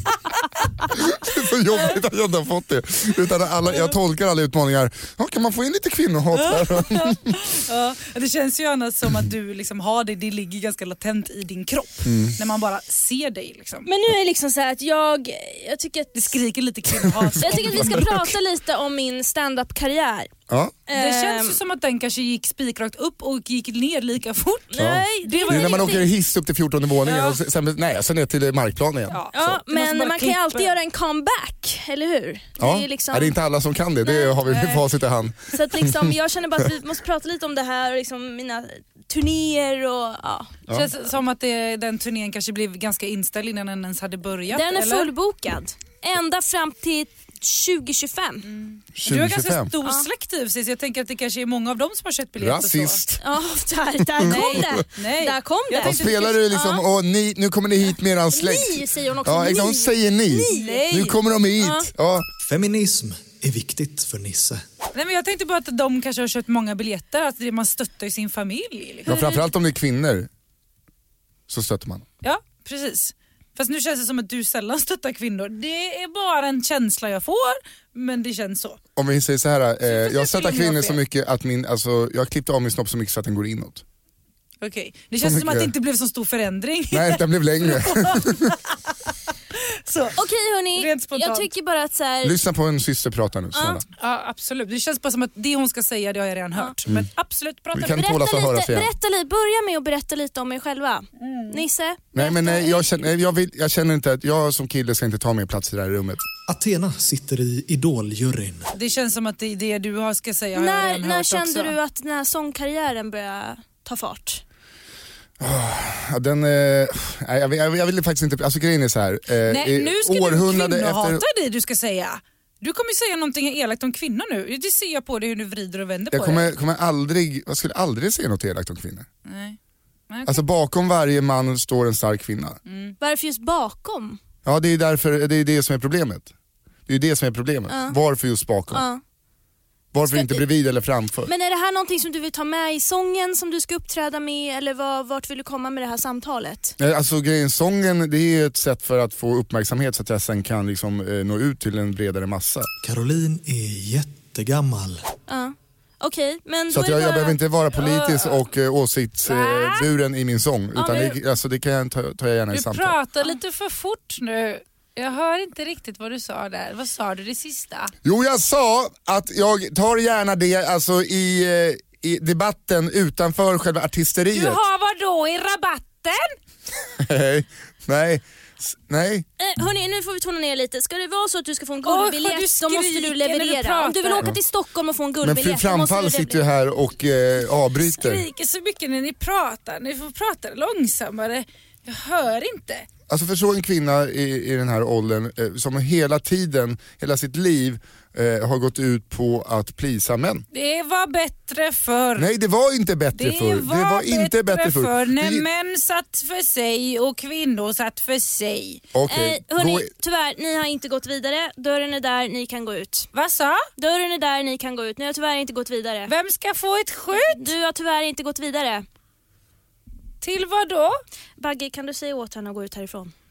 Det är så jobbigt att jag inte har fått det. Utan alla, jag tolkar alla utmaningar. Ja, kan man få in lite kvinnohat här? Ja, det känns ju annars som att du liksom har det, det ligger ganska latent i din kropp. Mm. När man bara ser dig liksom. Men nu är det liksom så här att jag, jag tycker att Det skriker lite kvinnohat. jag tycker att vi ska prata lite om min Ehm, stand-up karriär Ja. Det känns ju som att den kanske gick spikrakt upp och gick ner lika fort. Nej, det var Nu när man riktigt- åker hiss upp till 14 våningen och sen, nej, sen ner till markplan igen. Ja. Ja, Det måste men bara man kan ju klippa. alltid göra en comeback, eller hur? Ja. Det är ju liksom, är det inte alla som kan det? Det har vi med facit i hand. Så att liksom, jag känner bara att vi måste prata lite om det här och liksom mina turnéer och ja. Det känns som att det, den turnén kanske blev ganska inställd innan den ens hade börjat. Den är eller? fullbokad. Ända fram till 2025. Du har ganska 2025. stor släkt i och för sig, så jag tänker att det kanske är många av dem som har köpt biljetter. och så. Rasist. Ja, där, där kom det. nej. Där kom Jag det. Vad spelar du liksom? Åh, ni, nu kommer ni hit med eran släkt. Ni säger hon också. Ja, exakt. ni. Hon säger ni. Nej. Nu kommer de hit. Ja. Feminism är viktigt för Nisse. Nej, men jag tänkte bara att de kanske har köpt många biljetter, att det man stöttar ju sin familj. Liksom. Ja, framförallt om det är kvinnor så stöter man. Ja, precis. Fast nu känns det som att du sällan stöttar kvinnor. Det är bara en känsla jag får, men det känns så. Om vi säger så här, eh, jag jag till stöttar och med kvinnor så fel. mycket att min, alltså, jag klippte av min snopp så mycket så att den går inåt. Okej. Det känns som mycket. att det inte blev så stor förändring. Nej, den blev längre. så. Okej hörni, Rent spontant. jag tycker bara att så här, Lyssna på en syster prata nu, snälla. Ja, absolut. Det känns bara som att det hon ska säga det har jag redan hört. Men absolut, prata Mm. Vi med kan mig. tåla för att berätta höra lite, fel. berätta lite, börja med att berätta lite om er själva. Mm. Nisse? Nej, men berätta. nej, jag, känner, nej, jag, vill, jag känner inte att jag som kille ska inte ta min plats i det här rummet. Athena sitter i Idoljuryn. Det känns som att det, det du har ska säga har jag När, redan när hört kände också. du att den här sångkarriären började ta fart? Ja, den, eh, nej, jag, vill- jag, vill- jag ville faktiskt inte, alltså grejen är så här. eh, Nej, i nu ska du kvinnohata efter, dig du ska säga. Du kommer ju säga någonting elakt om kvinnor nu. Det ser jag på dig hur du vrider och vänder jag på kommer, det. kommer aldrig, jag skulle aldrig säga något elakt om kvinnor. Nej. Nej, okej. Alltså bakom varje man står en stark kvinna. Mm. Varför just bakom? Ja, det är därför, det är det som är problemet. Det är ju det som är problemet. Varför just bakom? Ja. Varför inte bredvid eller framför? Men är det här någonting som du vill ta med i sången som du ska uppträda med eller vad, vart vill du komma med det här samtalet? Nej, Alltså grejen, sången det är ett sätt för att få uppmärksamhet så att jag sen kan liksom, eh, nå ut till en bredare massa. Caroline är jättegammal. Ja. Okej, men Så då att är jag, det jag bara... behöver inte vara politisk och eh, åsiktsburen i min sång. Utan men- det, alltså, det kan jag ta, tar jag gärna i Du samtal. pratar lite för fort nu. Jag hör inte riktigt vad du sa där. Vad sa du det sista? Jo, jag sa att jag tar gärna det alltså, i, eh, i debatten utanför själva artisteriet. Du har vad då i rabatten? Nej, nej, s- nej. Eh, hörni, nu får vi tona ner lite. Ska det vara så att du ska få en Åh, guldbiljett vad du då måste skriker du när du leverera. pratar. Om du vill åka till Stockholm och få en Men guldbiljett fru då måste du Framfall sitter ju leverera. här och eh, avbryter. skriker så mycket när ni pratar. Ni får prata långsammare. Jag hör inte. Alltså förstå en kvinna i, i den här åldern eh, som hela tiden, hela sitt liv eh, har gått ut på att plisa män. Det var bättre förr. Nej det var inte bättre det, förr. var det var inte bättre förr. när Det- män satt för sig och kvinnor satt för sig. Okej, Eh, gå hörni, i- tyvärr, ni har inte gått vidare. Dörren är där, ni kan gå ut. Vad sa? Dörren är där, ni kan gå ut. Ni har tyvärr inte gått vidare. Vem ska få ett skydd? Du har tyvärr inte gått vidare. Till vad då? Bagge, kan du säga åt honom att gå ut härifrån?